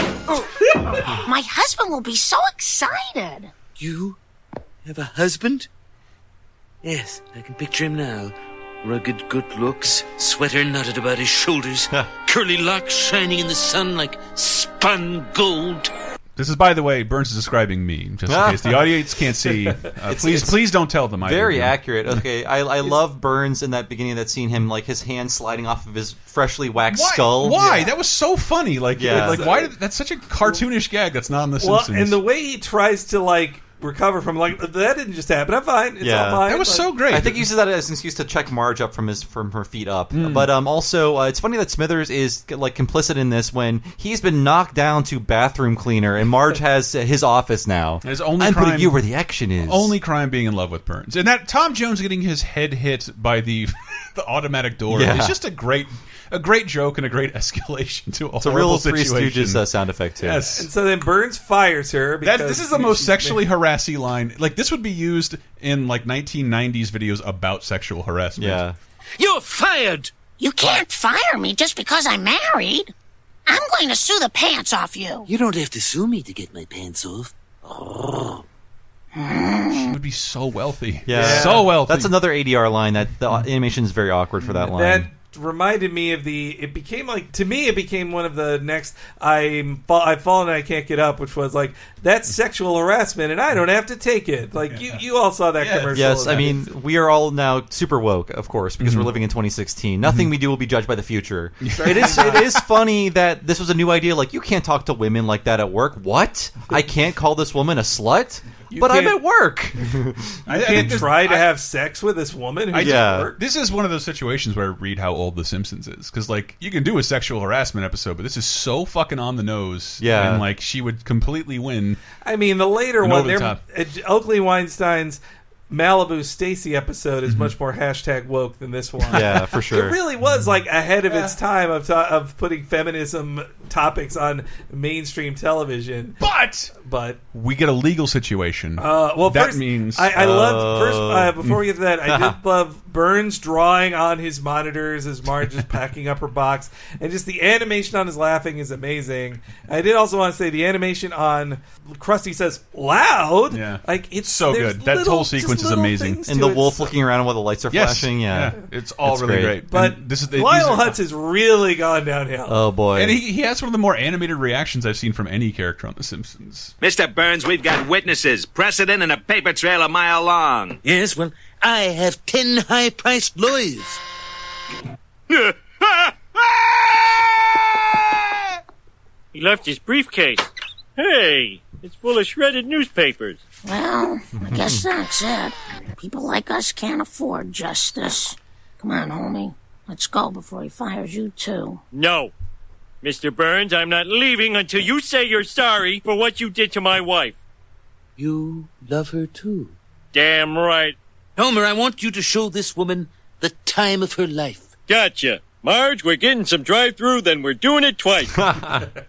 my husband will be so excited. You have a husband? Yes, I can picture him now. Rugged good looks, sweater knotted about his shoulders, curly locks shining in the sun like spun gold. This is, by the way, Burns is describing me, just in case the audience can't see. Uh, It's- please, it's please don't tell them. I Very did that. accurate. Okay, I, I love Burns in that beginning of that scene. Him like his hand sliding off of his freshly waxed Why? skull. Why? That was so funny. Like, Yeah. like why? Did, that's such a cartoonish gag. That's not in the Well, Simpsons. and the way he tries to like recover from like that didn't just happen. I'm fine. It's all fine. Like- I think he uses that as an excuse to check Marge up from his from her feet up. Hmm. Mm. But um, also, uh, it's funny that Smithers is like complicit in this when he's been knocked down to bathroom cleaner, and Marge has uh, his office now. His only I'm crime- putting you where the action is. only crime being in love with Burns, and that Tom Jones getting his head hit by the the automatic door Yeah. is just a great a great joke and a great escalation to a It's a real horrible Three situation. Stooges uh, sound effect too. Yes. And so then Burns fires her. That, Because this is the most sexually harassy line. Like this would be used in like 1990s videos about sexual harassment. Yeah. You're fired! You can't fire me just because I'm married. I'm going to sue the pants off you. You don't have to sue me to get my pants off. She would be so wealthy. Yeah. So wealthy. That's another ADR line that the animation is very awkward for that line. that reminded me of the. It became like to me, it became one of the next. I'm fa- I've fallen and I can't get up, which was like that's sexual harassment, and I don't have to take it. Like you, you all saw that commercial. Yes, I mean and we are all now super woke, of course, because Mhm. we're living in 2016. Nothing Mhm. we do will be judged by the future. it is it is funny that this was a new idea. Like you can't talk to women like that at work. What? I can't call this woman a slut, but I'm can't- at work. you can't try to have sex with this woman. I Who's yeah. at work. This is one of those situations where I read how old The Simpsons is because like you can do a sexual harassment episode, but this is so fucking on the nose. Yeah. and like she would completely win. I mean, the later And one, over the there, top. uh, Oakley Weinstein's Malibu Stacy episode is much more hashtag woke than this one. Mm-hmm. Yeah, for sure. It really was like ahead of its time of, ta- of putting feminism topics on mainstream television. But but We get a legal situation. uh, well, that first, means I, I loved first. Uh, Uh, before we get to that, I did love Burns drawing on his monitors as Marge is packing up her box, and just the animation on his laughing is amazing. I did also want to say the animation on Krusty says "loud," Yeah. like it's So there's good. That little- whole just sequence is little amazing. things And to the it. wolf looking around while the lights are Yes, flashing. Yeah. yeah. It's all really great. But And this is the- Lionel these are- Hutz has really gone downhill. Oh boy! And he, he has one of the more animated reactions I've seen from any character on The Simpsons. Mr. Burns, we've got witnesses, precedent, and a paper trail a mile long. Yes, well, I have ten high-priced lawyers. He left his briefcase. Hey, it's full of shredded newspapers. Well, I guess that's it. People like us can't afford justice. Come on, homie. Let's go before he fires you, too. No. Mr. Burns, I'm not leaving until you say you're sorry for what you did to my wife. You love her too. Damn right. Homer, I want you to show this woman the time of her life. Gotcha. Marge, we're getting some drive through, then we're doing it twice.